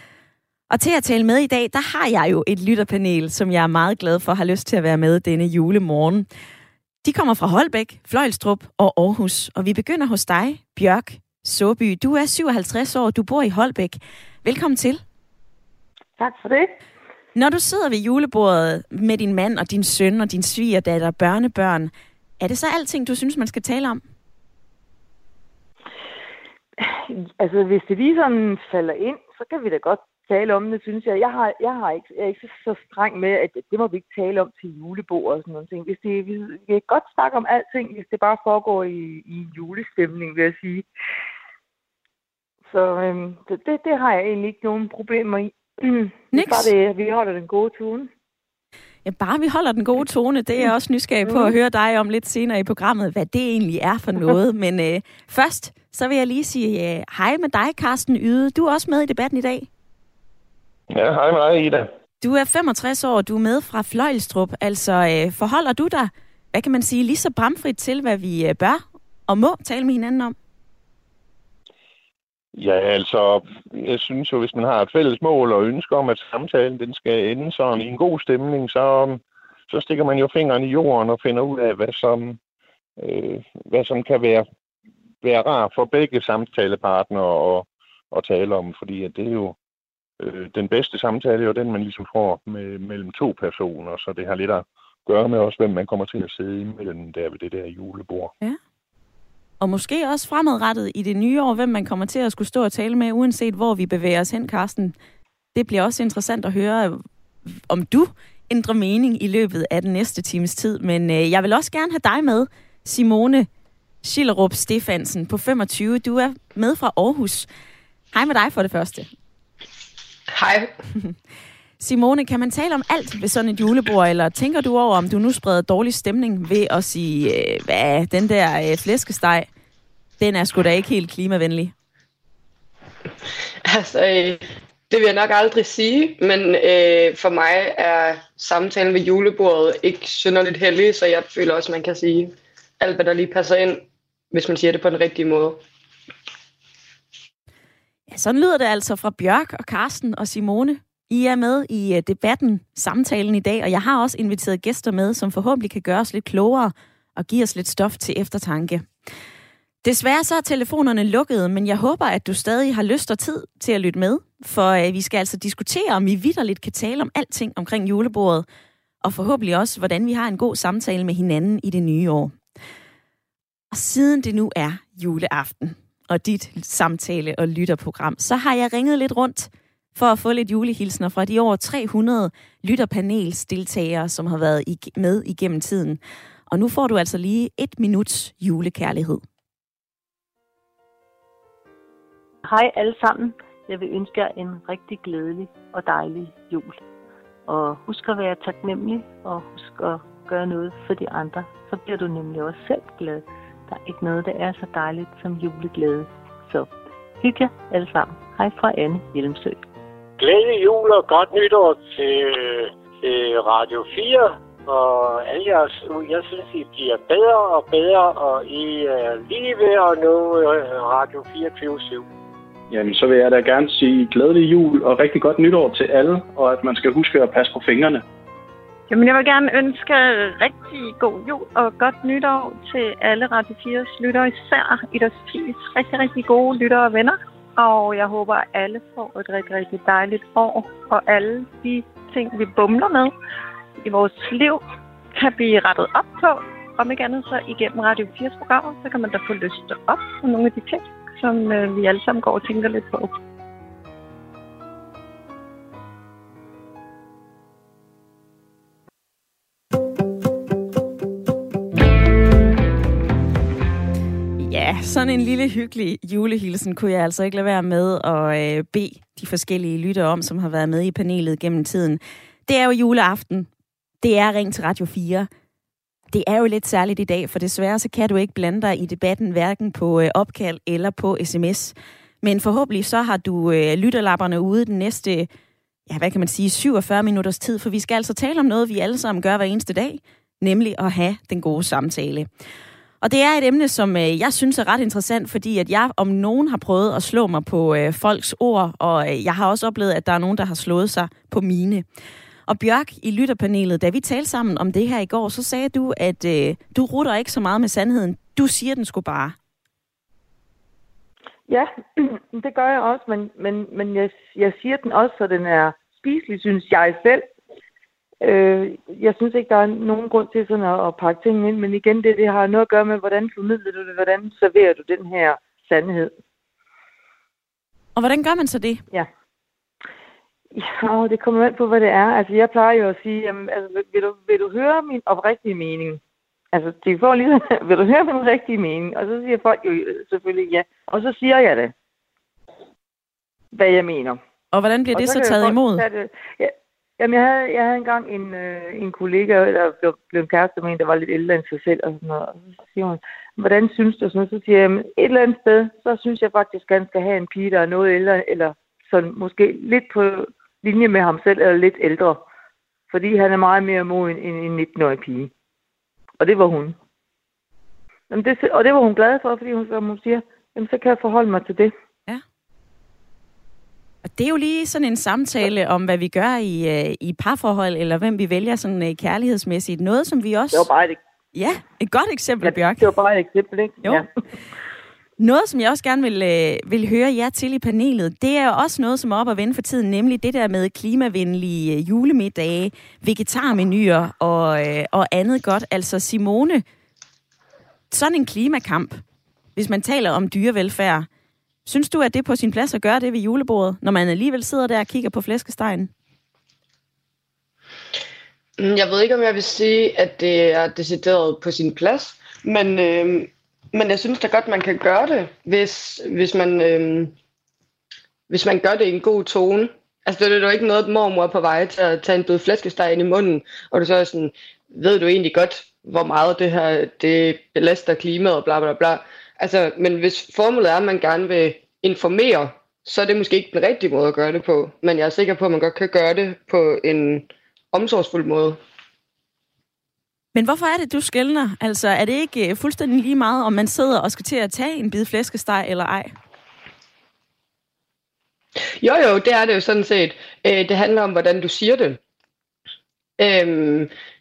Og til at tale med i dag, der har jeg jo et lytterpanel, som jeg er meget glad for har lyst til at være med denne julemorgen. De kommer fra Holbæk, Fløjlstrup og Aarhus, og vi begynder hos dig, Bjørk Såby. Du er 57 år, du bor i Holbæk. Velkommen til. Tak for det. Når du sidder ved julebordet med din mand og din søn og din svigerdatter, børnebørn, er det så alting, du synes, man skal tale om? Altså, hvis det ligesom falder ind, så kan vi da godt tale om det, synes jeg. Jeg, har, jeg, har ikke, jeg er ikke så streng med, at det må vi ikke tale om til julebord og sådan noget. ting. Hvis det, vi, vi kan godt snakke om alting, hvis det bare foregår i, i julestemning, vil jeg sige. Så øhm, det, det har jeg egentlig ikke nogen problemer i. Mm. Niks. Bare det, vi holder den gode tone. Ja, bare vi holder den gode tone, det er jeg også nysgerrig på at høre dig om lidt senere i programmet, hvad det egentlig er for noget. Men øh, først, så vil jeg lige sige øh, hej med dig, Carsten Yde. Du er også med i debatten i dag. Ja, hej med dig, Ida. Du er 65 år, du er med fra Fløjlstrup. Altså, øh, forholder du dig, hvad kan man sige, lige så bramfrit til, hvad vi øh, bør og må tale med hinanden om? Ja, altså, jeg synes jo, hvis man har et fælles mål og ønsker om, at samtalen den skal ende sådan i en god stemning, så, så stikker man jo fingeren i jorden og finder ud af, hvad som, øh, hvad som kan være, være rart for begge samtalepartnere at, at tale om, fordi at det er jo øh, den bedste samtale er jo den, man ligesom får med, mellem to personer, så det har lidt at gøre med også, hvem man kommer til at sidde imellem der ved det der julebord. Ja. Og måske også fremadrettet i det nye år, hvem man kommer til at skulle stå og tale med, uanset hvor vi bevæger os hen, Karsten. Det bliver også interessant at høre, om du ændrer mening i løbet af den næste times tid. Men øh, jeg vil også gerne have dig med, Simone Schillerup Stefansen på 25. Du er med fra Aarhus. Hej med dig for det første. Hej. Simone, kan man tale om alt ved sådan et julebord, eller tænker du over, om du nu spreder dårlig stemning ved at sige, øh, hvad, den der øh, flæskesteg, den er sgu da ikke helt klimavenlig? Altså, øh, det vil jeg nok aldrig sige, men øh, for mig er samtalen ved julebordet ikke synderligt heldig, så jeg føler også, man kan sige alt, hvad der lige passer ind, hvis man siger det på den rigtige måde. Ja, sådan lyder det altså fra Bjørk og Karsten og Simone. I er med i øh, debatten, samtalen i dag, og jeg har også inviteret gæster med, som forhåbentlig kan gøre os lidt klogere og give os lidt stof til eftertanke. Desværre så er telefonerne lukkede, men jeg håber, at du stadig har lyst og tid til at lytte med, for øh, vi skal altså diskutere, om vi vidderligt kan tale om alting omkring julebordet, og forhåbentlig også, hvordan vi har en god samtale med hinanden i det nye år. Og siden det nu er juleaften, og dit samtale- og lytterprogram, så har jeg ringet lidt rundt for at få lidt julehilsner fra de over 300 lytterpanelsdeltagere, som har været med igennem tiden. Og nu får du altså lige et minuts julekærlighed. Hej alle sammen. Jeg vil ønske jer en rigtig glædelig og dejlig jul. Og husk at være taknemmelig, og husk at gøre noget for de andre. Så bliver du nemlig også selv glad. Der er ikke noget, der er så dejligt som juleglæde. Så hygge jer alle sammen. Hej fra Anne Hjelmsø. Glædelig jul og godt nytår til, til Radio 4 og alle jeres, jeg synes, I bliver bedre og bedre, og I er lige ved at nå øh, Radio 24 /7. Jamen, så vil jeg da gerne sige glædelig jul og rigtig godt nytår til alle, og at man skal huske at passe på fingrene. Jamen, jeg vil gerne ønske rigtig god jul og godt nytår til alle Radio 4's lyttere, især i deres rigtig, rigtig gode lyttere og venner. Og jeg håber, at alle får et rigtig, rigtig dejligt år, og alle de ting, vi bumler med i vores liv, kan blive rettet op på. Om ikke andet så igennem Radio 4's programmer, så kan man da få lyst op på nogle af de ting, som øh, vi alle sammen går og tænker lidt på. Sådan en lille hyggelig julehilsen kunne jeg altså ikke lade være med at øh, bede de forskellige lyttere om, som har været med i panelet gennem tiden. Det er jo juleaften. Det er Ring til Radio 4 det er jo lidt særligt i dag, for desværre så kan du ikke blande dig i debatten, hverken på øh, opkald eller på sms. Men forhåbentlig så har du øh, lytterlapperne ude den næste, ja, hvad kan man sige, 47 minutters tid, for vi skal altså tale om noget, vi alle sammen gør hver eneste dag, nemlig at have den gode samtale. Og det er et emne, som øh, jeg synes er ret interessant, fordi at jeg om nogen har prøvet at slå mig på øh, folks ord, og øh, jeg har også oplevet, at der er nogen, der har slået sig på mine. Og Bjørk i lytterpanelet, da vi talte sammen om det her i går, så sagde du, at øh, du rutter ikke så meget med sandheden. Du siger den skulle bare. Ja, det gør jeg også, men, men, men jeg, jeg siger den også, så den er spiselig, synes jeg selv. Øh, jeg synes ikke, der er nogen grund til sådan at, at pakke ting ind, men igen, det, det har noget at gøre med, hvordan formidler du det, hvordan serverer du den her sandhed. Og hvordan gør man så det? Ja. Ja, det kommer an på, hvad det er. Altså, jeg plejer jo at sige, jamen, altså, vil, du, vil du høre min oprigtige mening? Altså, det får lige, vil du høre min rigtige mening? Og så siger folk jo selvfølgelig ja. Og så siger jeg det, hvad jeg mener. Og hvordan bliver det så, så taget imod? Det, ja, jamen, jeg havde, jeg havde engang en, øh, en kollega, der blev, blev en kæreste med en, der var lidt ældre end sig selv, og sådan noget. Og så siger hun, hvordan synes du sådan? Så siger jeg, et eller andet sted, så synes jeg faktisk, at han skal have en pige, der er noget ældre, eller sådan måske lidt på linje med ham selv, eller lidt ældre. Fordi han er meget mere moden end en 19-årig pige. Og det var hun. Jamen det, og det var hun glad for, fordi hun, som hun siger, jamen så kan jeg forholde mig til det. Og det er jo lige sådan en samtale om, hvad vi gør i, uh, i parforhold, eller hvem vi vælger sådan uh, kærlighedsmæssigt. Noget, som vi også... Det var bare et, ja, et godt eksempel, ja, Bjørk. Det var bare et eksempel, ikke? Jo. Ja. Noget, som jeg også gerne vil, øh, vil høre jer til i panelet, det er også noget, som er op at vende for tiden, nemlig det der med klimavenlige øh, julemiddage, vegetarmenuer og, øh, og andet godt. Altså Simone, sådan en klimakamp, hvis man taler om dyrevelfærd, synes du, at det er på sin plads at gøre det ved julebordet, når man alligevel sidder der og kigger på flæskestegen? Mm, jeg ved ikke, om jeg vil sige, at det er decideret på sin plads, men øh, men jeg synes da godt, man kan gøre det, hvis, hvis, man, øh, hvis man gør det i en god tone. Altså, det er jo ikke noget, mormor på vej til at tage en bød flæskesteg ind i munden, og du så er sådan, ved du egentlig godt, hvor meget det her, det belaster klimaet og bla bla bla. Altså, men hvis formålet er, at man gerne vil informere, så er det måske ikke den rigtige måde at gøre det på. Men jeg er sikker på, at man godt kan gøre det på en omsorgsfuld måde. Men hvorfor er det, du skældner? Altså, er det ikke øh, fuldstændig lige meget, om man sidder og skal til at tage en bid flæskesteg eller ej? Jo, jo, det er det jo sådan set. Øh, det handler om, hvordan du siger det. Øhm,